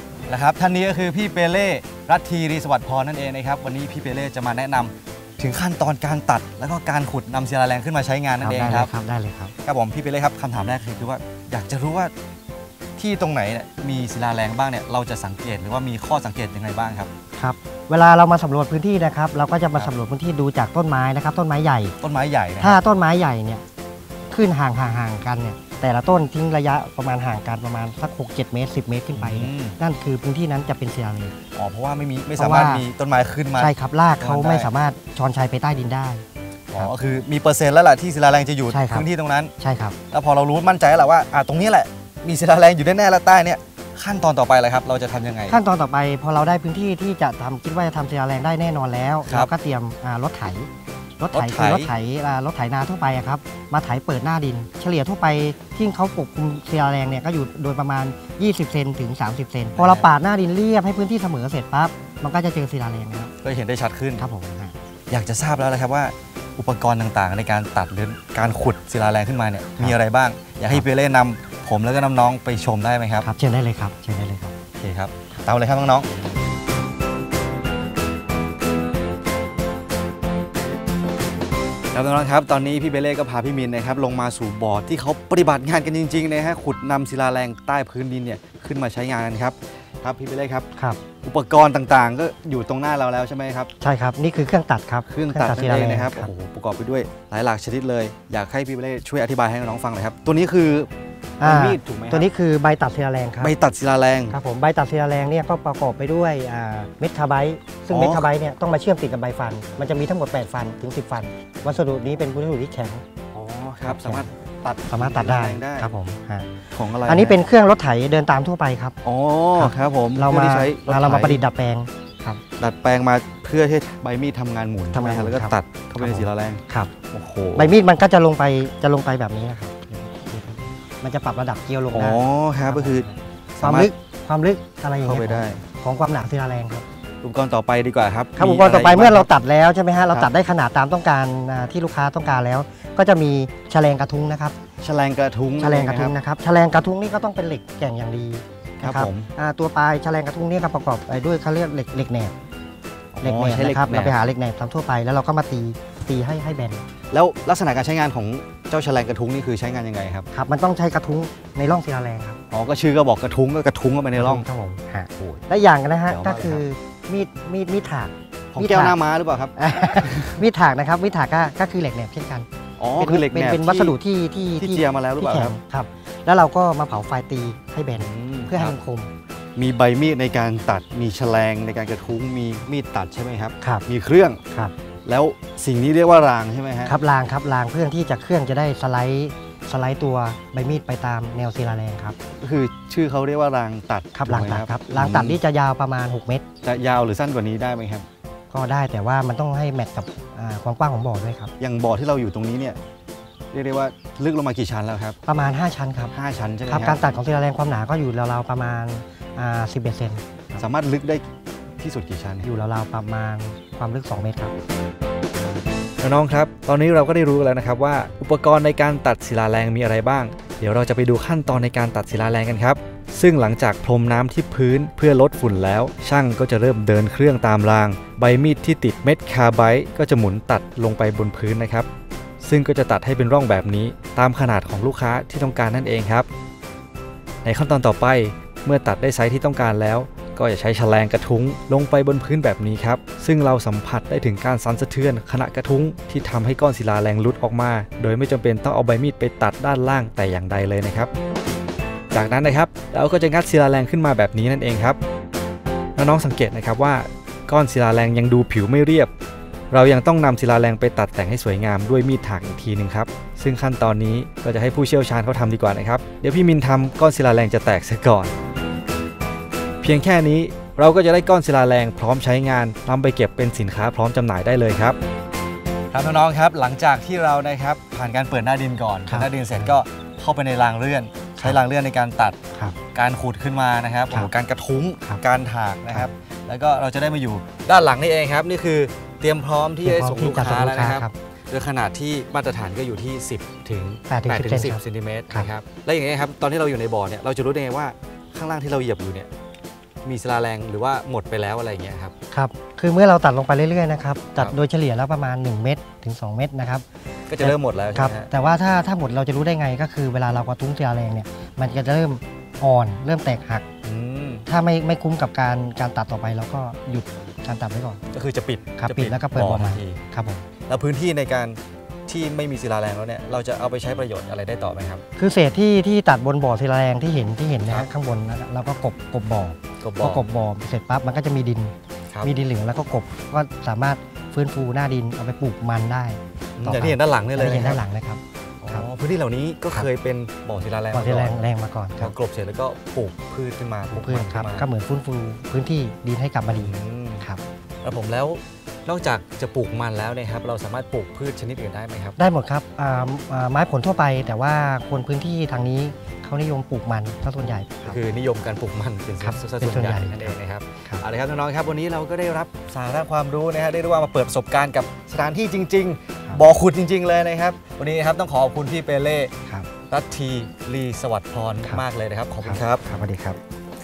นะครับท่านนี้ก็คือพี่เปเล่รัตทีรีสวัสดิ์พรนั่นเองนะครับวันนี้พี่เปเล่จะมาแนะนำถึงขั้นตอนการตัดแล้วก็การขุดนำศิลาแรงขึ้นมาใช้งานนั่นเองได้คเลรัยบครับได้เลยครับครับผมพี่เปเล่ครับคำถามแรกคือว่าอยากจะรู้ว่า ที่ตรงไหนเนี่ยมีศิลาแรงบ้างเนี่ยเราจะสังเกตหรือว่ามีข้อสังเกตยังไงบ้างครับ ครับ เวลาเรามาสำรวจพื้นที่นะครับ เราก็จะมาสำรวจพื้นที่ดูจากต้นไม้นะครับ ต้นไม้ใหญ่ ต้นไม้ใหญ่นะถ้าต้นไม้ใหญ่เนี่ยขึ้นห่างห่างห่างกันเนี่ยแต่ละต้นทิ้งระยะประมาณห่างกันประมาณสัก6 7 เมตร 10 เมตรขึ้นไปเนี่ยอืมนั่นคือพื้นที่นั้นจะเป็นศิลาแรง อ๋อเพราะว่าไม่มีไม่สามารถเพราะว่ามี มีต้นไม้ขึ้นมา ใช่ครับรากเขาได้ไม่สามารถชอนชัยไปใต้ดินได้ อ๋อก็คือมีเปอร์เซ็นต์แล้วล่ะที่ศิลาแรงจะอยู่ใช่ครับ พื้นที่ตรงนั้น ใช่ครับ แล้วพอเรารู้มั่นใจแล้วล่ะว่าอ่าตรงนี้แหละ มีศิลาแรงอยู่แน่ๆแล้วใต้เนี่ยขั้นตอนต่อไปเลยครับ เราจะทำยังไง ขั้นตอนต่อไปพอเราได้พื้นที่ที่จะทำคิดว่าจะทำศิลาแรงได้แน่นอนแล้วครับเราก็เตรียมอ่ารถไถรถไถรถไถคือรถไถอ่ารถไถนาทั่วไปอะครับ มาไถเปิดหน้าดิน เฉลี่ยทั่วไปที่เขาปกคลุมศิลาแรงเนี่ยก็อยู่โดยประมาณ 20 เซนถึง 30 เซนพอเราปาดหน้าดินเรียบให้พื้นที่เสมอเสร็จปั๊บมันก็จะเจอศิลาแรงนะครับก็เห็นได้ชัดขึ้นครับผมฮะอยากจะทราบแล้วนะครับว่า อุปกรณ์ต่างๆ ในการตัดหรือการขุดศิลาแรงขึ้นมาเนี่ยมีอะไรบ้าง อยากให้พี่เปเล่นำ ผมแล้วก็น้องๆไปชมได้ไหมครับครับเชิญได้เลยครับเชิญได้เลยครับโอเคครับตามเลยครับน้องๆครับน้องๆครับตอนนี้พี่เบเล่ก็พาพี่มินนะครับลงมาสู่บ่อที่เขาปฏิบัติงานกันจริงๆนะฮะขุดนำศิลาแรงใต้พื้นดินเนี่ยขึ้นมาใช้งานกันครับครับพี่เบเล่ครับครับ อุปกรณ์ต่างๆ ก็อยู่ตรงหน้าเราแล้วใช่ไหมครับใช่ครับนี่คือเครื่องตัดครับเครื่องตัดศินั่นลาเอแรงนะครับครับโอ้โหประกอบไปด้วยหลายหลากชนิดเลยอยากให้พี่เบเล่ช่วยอธิบายให้น้องๆฟังหน่อยครับตัวนี้คืออ่า มีดถูกไหมครับตัวนี้คือใบตัดศิลาแรงครับใบตัดศิลาแรงครับผมใบตัดศิลาแรงเนี่ยก็ประกอบไปด้วยอ่าเม็ดคาร์ไบต์ซึ่งอ๋อเม็ดคาร์ไบต์เนี่ยต้องมาเชื่อมติดกับใบฟัน มันจะมีทั้งหมด 8 ฟันถึง 10 ฟัน วัสดุนี้เป็นวัสดุที่แข็งอ๋อครับสามารถตัดสามารถตัดได้ศิลแรงได้ครับผมฮะของอะไรอันนี้เป็นเครื่องรถไถเดินตามทั่วไปครับอ๋อครับครับผมเรามาพื่อที่ใช้ถเรามาไถประดิษฐ์ดัดแปลงครับดัดแปลงมาเพื่อให้ใบมีดทำงานหมุนทำงานหมุนแล้วก็ครับตัดเข้าไปครับในผมศิลาแรงครับโอ้โหใบมีดมันก็จะลงไปจะลงไปแบบนี้นะครับ มันจะปรับระดับเกลียวลงอ๋อได้ครับก็คือความลึกความลึกอะไรอย่างเข้าเงี้ยไปได้ ของความหนาศิลาแรงครับ อุปกรณ์ต่อไปดีกว่าครับครับมีอุปกรณ์ต่อไปะรเมื่อเราบ้งคบตัดแล้วใช่ไหมฮะเราครับตัดได้ขนาดตามต้องการอ่าที่ลูกค้าต้องการแล้ว ก็จะมีแฉลงกระทุ้งนะครับแฉลงกระทุ้งแฉลงกระทุ้งนนะครับแฉลงกระทุ้งนี่ก็ต้องเป็นเหล็กแกร่งอย่างดีครับนะผมอ่าตัวปลายแฉลงกระทุ้งนี่ก็ประกอบไปด้วยเขาเรียกเหล็กเหล็กแหนบเหล็กอ๋แหอนบใช้เหล็กนะครับแหนเราบไปหาเหล็กแหนบตามทั่วไปแล้วเราก็มาตีตีให้ให้แบนแล้วลักษณะการใช้งานของ เจ้าแฉลงกระทุ้งนี่คือใช้งานยังไงครับ ครับ มันต้องใช้กระทุ้งในร่องศิลาแรงครับอ๋อก็ชื่อก็บอกกระทุ้งก็กระทุ้งเข้าไปในร่องครับผมฮะโอ้ย และอย่างนะฮะเดี๋ยวก็มากคือมีดมีดมีดถากของมีดแก้วถากหน้าม้าหรือเปล่าครับ มีดถากนะครับมีดถากก็ก็คือเหล็กแหนบเช่นกันอ๋อเป็นคือเหล็กเป็นแหนบเป็นที่วัสดุที่ที่ที่เจียมาแล้วหรือเปล่าที่คแข็รับงครับ แล้วเราก็มาเผาไฟตีให้แบนมเพื่อให้ครับมันคมมีใบมีดในการตัดมีแฉลงในการกระทุ้งมีมีดตัดใช่ไหมครับ ครับมีเครื่อง ครับ แล้วสิ่งนี้เรียกว่ารางใช่ไหมฮะครับรางครับรางเพื่อที่จะเครื่องจะได้สไลด์สไลด์ตัวใบมีดไปตามแนวศิลาแรงครับก็คือชื่อเขาเรียกว่ารางตัดครับถูกรางไหมตัดครับรางตัดนี่จะยาวประมาณ 6 เมตร จะยาวหรือสั้นกว่านี้ได้ไหมครับ ก็ได้แต่ว่ามันต้องให้แมทกับอ่าความกว้างของบ่อด้วยครับอย่างบ่อที่เราอยู่ตรงนี้เนี่ยเรียกได้ว่าลึกลงมากี่ชั้นแล้วครับประมาณ 5 ชั้นครับห้าชั้นใช่ไหมครับคการัรบตัดของศิลาแรงความหนาก็อยู่ราวๆประมาณอ่า11เซนสามารถลึกได้ ที่สุดกี่ชั้น อยู่ราวๆประมาณความลึก 2 เมตรครับน้องๆครับ ตอนนี้เราก็ได้รู้แล้วนะครับว่า อุปกรณ์ในการตัดศิลาแรงมีอะไรบ้าง เดี๋ยวเราจะไปดูขั้นตอนในการตัดศิลาแรงกันครับ ซึ่งหลังจากพรมน้ำที่พื้นเพื่อลดฝุ่นแล้ว ช่างก็จะเริ่มเดินเครื่องตามราง ใบมีดที่ติดเม็ดคาร์ไบต์ก็จะหมุนตัดลงไปบนพื้นนะครับ ซึ่งก็จะตัดให้เป็นร่องแบบนี้ ตามขนาดของลูกค้าที่ต้องการนั่นเองครับ ในขั้นตอนต่อไปเมื่อตัดได้ไซส์ที่ต้องการแล้ว ก็จะใช้แฉลงกระทุ้งลงไปบนพื้นแบบนี้ครับ ซึ่งเราสัมผัสได้ถึงการสั่นสะเทือนขณะกระทุ้งที่ทำให้ก้อนศิลาแรงลุดออกมา โดยไม่จำเป็นต้องเอาใบมีดไปตัดด้านล่างแต่อย่างใดเลยนะครับ จากนั้นนะครับเราก็จะงัดศิลาแรงขึ้นมาแบบนี้นั่นเองครับน้องๆสังเกตนะครับว่าก้อนศิลาแรงยังดูผิวไม่เรียบ เรายังต้องนำศิลาแรงไปตัดแต่งให้สวยงามด้วยมีดถากอีกทีหนึ่งครับ ซึ่งขั้นตอนนี้ก็จะให้ผู้เชี่ยวชาญเขาทำดีกว่านะครับ เดี๋ยวพี่มินทำก้อนศิลาแรงจะแตกซะก่อน พียงแค่นี้เราก็จะได้ก้อนศิลาแรงพร้อมใช้งานนำไปเก็บเป็นสินค้าพร้อมจำหน่ายได้เลยครับ ครับน้องๆครับหลังจากที่เรานะครับผ่านการเปิดหน้าดินก่อนครับหน้าดินเสร็จก็เข้าไปในรางเลื่อน ใช้รางเลื่อนในการตัดครับการขุดขึ้นมานะครับครับโอ้โหการกระทุ้งครับการถากนะครับ แล้วก็เราจะได้มาอยู่ด้านหลังนี่เองครับ นี่คือเตรียมพร้อมที่จะส่งลูกค้าแล้วนะครับโดยขนาดที่มาตรฐานก็อยู่ที่ 10 ถึง8ถึง8ถึง10 10เซนติเมตรครับนะครับแล้วอย่างนี้ยครับตอนที่เราอยู่ในบ่อเนี่ยเราจะรู้ได้ไงว่าข้างล่างที่เราเหยียบอยู่เนี่ย มีศิลาแรงหรือว่าหมดไปแล้วอะไรอย่างเงี้ยครับครับคือเมื่อเราตัดลงไปเรื่อยๆนะครับตัดครับโดยเฉลี่ยแล้วประมาณ 1 เม็ดถึง 2 เม็ดนะครับก็จะเริ่มหมดแล้วคใช่รับไหมฮะแต่ว่าถ้าถ้าหมดเราจะรู้ได้ไงก็คือเวลาเรากระทุ้งเสียแรงเนี่ยมันจะเริ่มอ่อนเริ่มแตกหักอืมถ้าไม่ไม่คุ้มกับการการตัดต่อไปเราก็หยุดการตัดไว้ก่อน ก็คือจะปิดครับจะปิดแล้วก็เปิดบ่อใหม่ทันทีครับผมแล้วพื้นที่ในการที่ไม่มีศิลาแรงแล้วเนี่ยเราจะเอาไปใช้ประโยชน์อะไรได้ต่อไหมครับ คือเศษที่ที่ตัดบนบ่อศิลาแรงที่เห็นที่เห็นนะครัฮะบข้างบนนะเราก็กบกบบ่อ ก็บพออกบบ่อเสร็จปั๊บมันก็จะมีดิน ครับ มีดินเหลืองแล้วก็กบก็สามารถฟื้นฟูหน้าดินเอาไปปลูกมันได้ต่ออย่างที่เห็นด้านหลังนี่เลยเห็นนะคด้ารับนหลังนะครับครับอ๋อพื้นที่เหล่านี้ก็เคยเป็นบ่อศิลาแรงบ่อมาศิก่ลาอแรงนแรงมาก่อนพครัอบกลบเสร็จแล้วก็ปลูกพืชขึ้นมาปลูกพืชมันครับขึ้นมาก็เหมือนฟื้นฟูพื้นที่ดินให้กลับมาดีอืมครับ แล้วผมแล้ว นอกจากจะปลูกมันแล้วเนะครับเราสามารถปลูกพืชชนิดอื่นได้ไหมครับ ได้หมดครับอ่าอ่าไม้ผลทั่วไป แต่ว่าคนพื้นที่ทางนี้เขานิยมปลูกมันซะส่วนใหญ่ครับ คือนิยมการปลูกมันเป็นครับสัดส่วนเป็นส่วนใหญ่ใหญ่นั่นเองนะครับครับ เอาละครับน้องๆครับวันนี้เราก็ได้รับสาระความรู้นะฮะได้รู้ว่ามาเปิดประสบการณ์กับสถานที่จริง ๆบ่อขุดจริง ๆ เลยนะครับ วันนี้นะครับต้องขอขอบคุณพี่เปเล่ครับ รัตทีลีสวัสดิ์พรครับ มากเลยนะครับขอบคุณครับ ครับสวัสดีครับและ